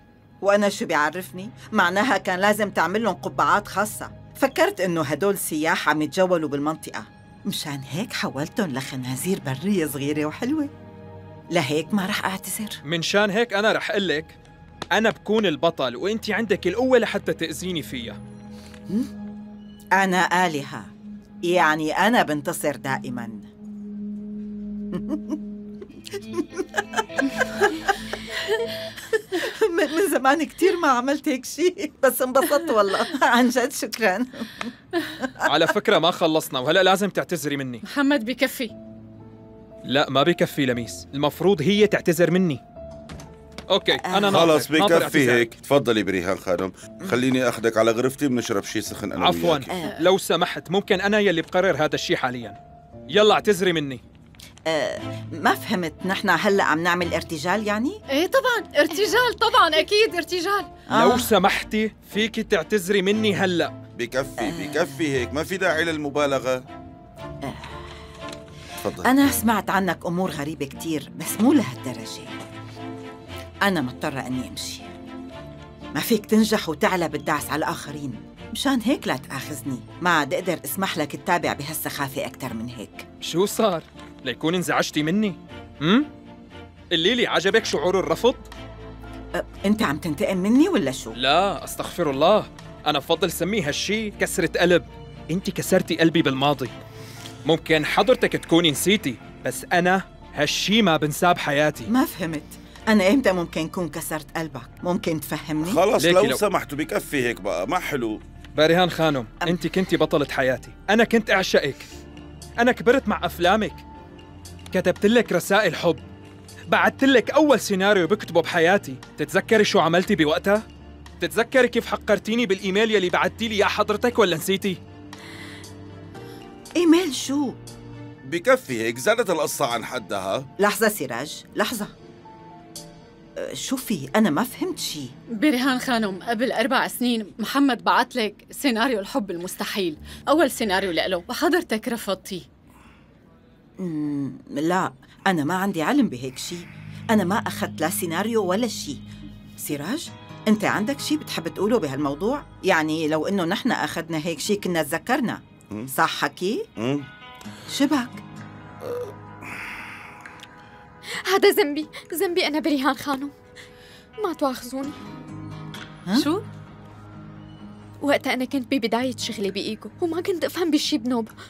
وأنا شو بيعرفني؟ معناها كان لازم تعمل لهم قبعات خاصة. فكرت إنه هدول سياح عم يتجولوا بالمنطقة. مشان هيك حولتهم لخنازير برية صغيرة وحلوة. لهيك ما رح أعتذر. من شان هيك أنا رح أقول أنا بكون البطل وانت عندك القوة لحتى تأذيني فيها أنا آلهة. يعني أنا بنتصر دائما. من من زمان كتير ما عملت هيك شيء بس انبسطت والله. عن جد شكرا. على فكرة ما خلصنا وهلأ لازم تعتذري مني. محمد بكفي. لا ما بكفي لميس. المفروض هي تعتذر مني. أوكي أنا ناطر خلص بكفي. هيك. تفضلي بريهان خانم خليني أخذك على غرفتي بنشرب شي سخن أنا عفوا. وياكي. لو سمحت ممكن أنا يلي بقرر هذا الشيء حاليا. يلا اعتذري مني. آه، ما فهمت. نحن هلأ عم نعمل ارتجال يعني؟ إيه طبعا. ارتجال طبعا أكيد ارتجال. لو سمحتي فيك تعتذري مني هلأ. بكفي بكفي هيك. ما في داعي للمبالغة. تفضل. أنا سمعت عنك أمور غريبة كتير بس مو لهالدرجة. أنا مضطرة أني أمشي. ما فيك تنجح وتعلى بالدعس على الآخرين. مشان هيك لا تآخذني. ما عاد أقدر أسمح لك تتابع بهالسخافة أكثر من هيك. شو صار؟ ليكون انزعجتي مني. هم؟ قولي لي عجبك شعور الرفض؟ أه، أنت عم تنتقم مني ولا شو؟ لا أستغفر الله. أنا بفضل سمي هالشي كسرة قلب. أنت كسرتي قلبي بالماضي. ممكن حضرتك تكوني نسيتي بس أنا هالشي ما بنساه بحياتي. ما فهمت. أنا إمتى ممكن كون كسرت قلبك؟ ممكن تفهمني؟ خلص لو, لو- سمحتوا بكفي هيك بقى. ما حلو. باريهان خانم أنت كنتي بطلة حياتي. أنا كنت أعشقك. أنا كبرت مع أفلامك. كتبت لك رسائل حب. بعثت لك أول سيناريو بكتبه بحياتي. تتذكري شو عملتي بوقتها؟ تتذكري كيف حقرتيني بالإيميل يلي بعتي لي يا حضرتك ولا نسيتي؟ إيميل شو؟ بكفي هيك زادت القصة عن حدها. لحظة سراج لحظة. أه، شو في؟ أنا ما فهمت شي برهان خانم قبل أربع سنين محمد بعت لك سيناريو الحب المستحيل أول سيناريو لإله وحضرتك رفضتيه مم، لا أنا ما عندي علم بهيك شي أنا ما أخذت لا سيناريو ولا شي سراج أنت عندك شي بتحب تقوله بهالموضوع؟ يعني لو إنه نحن أخذنا هيك شي كنا تذكرنا. صح حكي؟ شبك؟ هذا ذنبي ذنبي أنا بريهان خانم. ما تواخذوني؟ شو؟ وقتها أنا كنت ببداية شغلي بإيجو وما كنت أفهم بالشي بنوب.